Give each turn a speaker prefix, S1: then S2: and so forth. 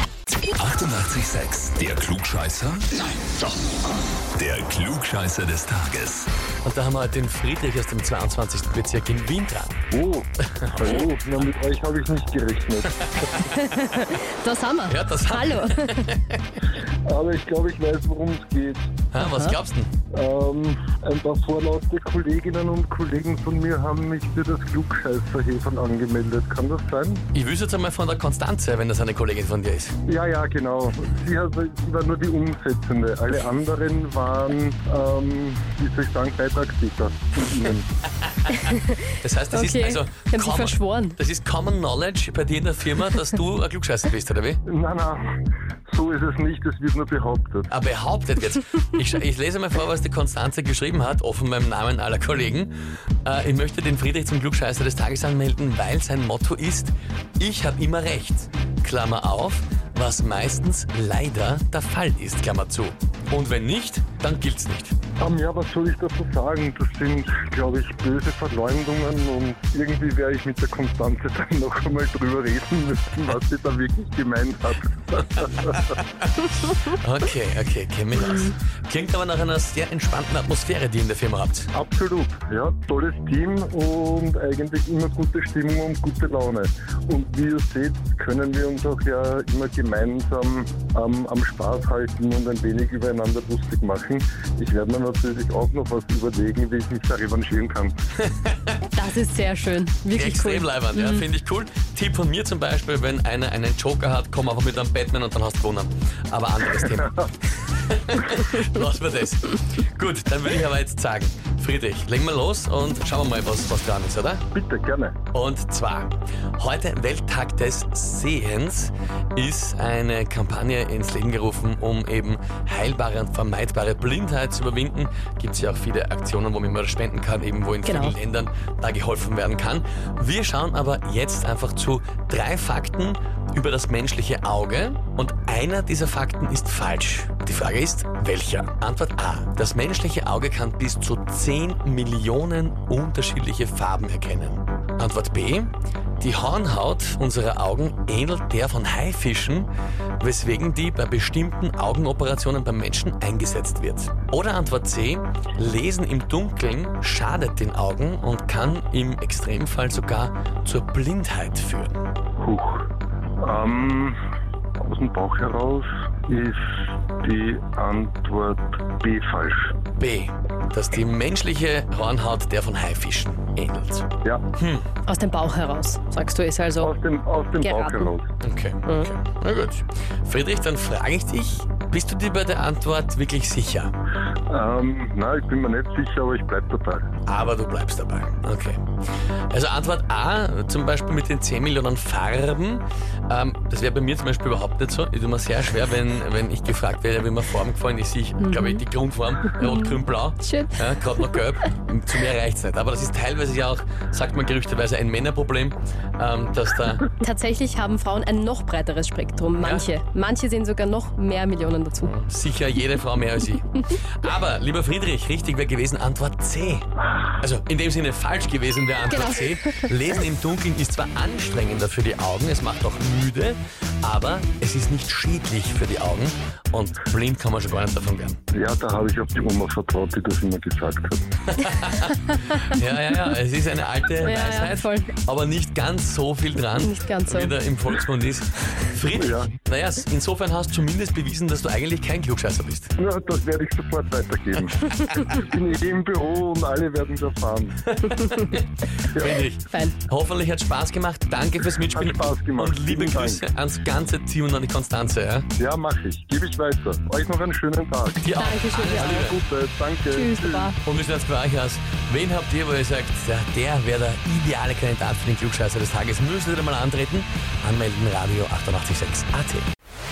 S1: 88,6. Der Klugscheißer? Nein, doch. Der Klugscheißer des Tages.
S2: Und da haben wir den Friedrich aus dem 22. Bezirk in Wien dran.
S3: Oh, hallo, na, mit euch habe ich nicht gerechnet.
S4: Da sind wir.
S2: Ja, das haben
S4: Hallo.
S3: Aber ich glaube, ich weiß, worum es geht.
S2: Ha, was glaubst du?
S3: Ähm, ein paar vorlaute Kolleginnen und Kollegen von mir haben mich für das Klugscheißerhefern angemeldet. Kann das sein?
S2: Ich wüsste jetzt einmal von der Konstanze, wenn das eine Kollegin von dir ist.
S3: Ja, ja, genau. Sie, hat, sie war nur die Umsetzende. Alle anderen waren, ähm, wie soll ich sagen, Beitragstäter. von Ihnen.
S2: Das heißt, das
S4: Okay.
S2: ist also
S4: Die haben sich verschworen.
S2: Das ist Common Knowledge bei dir in der Firma, dass du ein Klugscheißer bist, oder wie?
S3: Na, na, so ist es nicht. Es wird nur behauptet.
S2: Aber behauptet jetzt. Ich, scha- ich lese mal vor, was die Konstanze geschrieben hat, offen beim Namen aller Kollegen. Äh, ich möchte den Friedrich zum Klugscheißer des Tages anmelden, weil sein Motto ist, ich habe immer recht. Klammer auf, was meistens leider der Fall ist, Klammer zu. Und wenn nicht, dann gilt's nicht.
S3: Ähm, ja, was soll ich dazu sagen? Das sind, glaube ich, böse Verleumdungen und irgendwie werde ich mit der Konstanze dann noch einmal drüber reden müssen, was sie da wirklich gemeint hat.
S2: Okay, okay, käme ich aus. Klingt aber nach einer sehr entspannten Atmosphäre, die ihr in der Firma habt.
S3: Absolut, ja, tolles Team und eigentlich immer gute Stimmung und gute Laune. Und wie ihr seht, können wir uns auch ja immer gemeinsam ähm, am Spaß halten und ein wenig übereinander lustig machen. Ich werde mir natürlich auch noch was überlegen, wie ich mich da revanchieren kann.
S4: Das ist sehr schön. Wirklich
S2: Extrem
S4: cool. Mhm.
S2: leibend, ja, finde ich cool. Tipp von mir zum Beispiel, wenn einer einen Joker hat, komm einfach mit einem Batman und dann hast du gewonnen. Aber anderes Thema. Lass wir das. Gut, dann würde ich aber jetzt sagen, Friedrich, legen wir los und schauen wir mal, was, was dran ist, oder?
S3: Bitte, gerne.
S2: Und zwar, heute Welttag des Sehens ist eine Kampagne ins Leben gerufen, um eben heilbare und vermeidbare Blindheit zu überwinden. Gibt es ja auch viele Aktionen, womit man spenden kann, eben wo in
S4: Genau.
S2: vielen Ländern da geholfen werden kann. Wir schauen aber jetzt einfach zu drei Fakten über das menschliche Auge und einer dieser Fakten ist falsch. Die Frage ist, welcher? Antwort A. Das menschliche Auge kann bis zu 10 Millionen unterschiedliche Farben erkennen. Antwort B. Die Hornhaut unserer Augen ähnelt der von Haifischen, weswegen die bei bestimmten Augenoperationen beim Menschen eingesetzt wird. Oder Antwort C. Lesen im Dunkeln schadet den Augen und kann im Extremfall sogar zur Blindheit führen.
S3: Huch. Ähm, aus dem Bauch heraus ist die Antwort B falsch.
S2: B. Dass die menschliche Hornhaut der von Haifischen ähnelt.
S3: Ja,
S4: Aus dem Bauch heraus, sagst du es also.
S3: aus dem, aus dem Bauch
S4: Geraten.
S3: heraus.
S2: Okay, okay. Na gut. Friedrich, dann frage ich dich, bist du dir bei der Antwort wirklich sicher?
S3: Ähm, nein, ich bin mir nicht sicher, aber ich bleibe dabei.
S2: Aber du bleibst dabei. Okay. Also Antwort A, zum Beispiel mit den 10 Millionen Farben. Ähm, das wäre bei mir zum Beispiel überhaupt nicht so. Ich tue mir sehr schwer, wenn, wenn ich gefragt werde, wie mir Formen gefallen ist. Ich glaube, ich die Grundform, rot, grün, blau.
S4: Schön.
S2: Ja, Gerade noch gelb. Zu mir reicht's nicht. Aber das ist teilweise ja auch, sagt man gerüchteweise, ein Männerproblem, ähm, dass da
S4: Tatsächlich haben Frauen ein noch breiteres Spektrum. Manche. Manche sehen sogar noch mehr Millionen dazu.
S2: Sicher jede Frau mehr als ich. Aber, lieber Friedrich, richtig wäre gewesen Antwort C. Also in dem Sinne falsch gewesen wäre Antwort
S4: Genau.
S2: C. Lesen im Dunkeln ist zwar anstrengender für die Augen, es macht auch müde, aber es ist nicht schädlich für die Augen und blind kann man schon gar nicht davon werden.
S3: Ja, da habe ich auf die Oma vertraut, die das immer gesagt hat.
S2: Ja, ja, ja, es ist eine alte
S4: ja,
S2: Weisheit,
S4: voll.
S2: aber nicht ganz so viel dran,
S4: Nicht ganz so.
S2: wie da im Volksmund ist. Friedrich,
S3: Ja.
S2: naja, insofern hast du zumindest bewiesen, dass du eigentlich kein Klugscheißer bist.
S3: Ja, das werde ich sofort weitergeben. ich bin eh im Büro und alle werden es erfahren.
S2: Friedrich,
S4: Fein.
S2: Hoffentlich hat Spaß gemacht. Danke fürs Mitspielen.
S3: Hat Spaß gemacht.
S2: Und liebe
S3: Vielen Dank.
S2: Grüße ans ganze Team und an die Konstanze. Ja?
S3: Ja, mache ich. Gebe ich weiter. Euch noch einen schönen Tag.
S2: Dir auch.
S4: Dankeschön, dir
S2: Alles
S4: auch.
S2: Liebe.
S3: Gute, danke.
S4: Tschüss, Baba.
S2: Und wir sehen uns gleich aus. Wen habt ihr, wo ihr sagt, ja, der wäre der ideale Kandidat für den Klugscheißer des Tages? Müsst ihr da mal antreten? Anmelden, Radio 886 AT.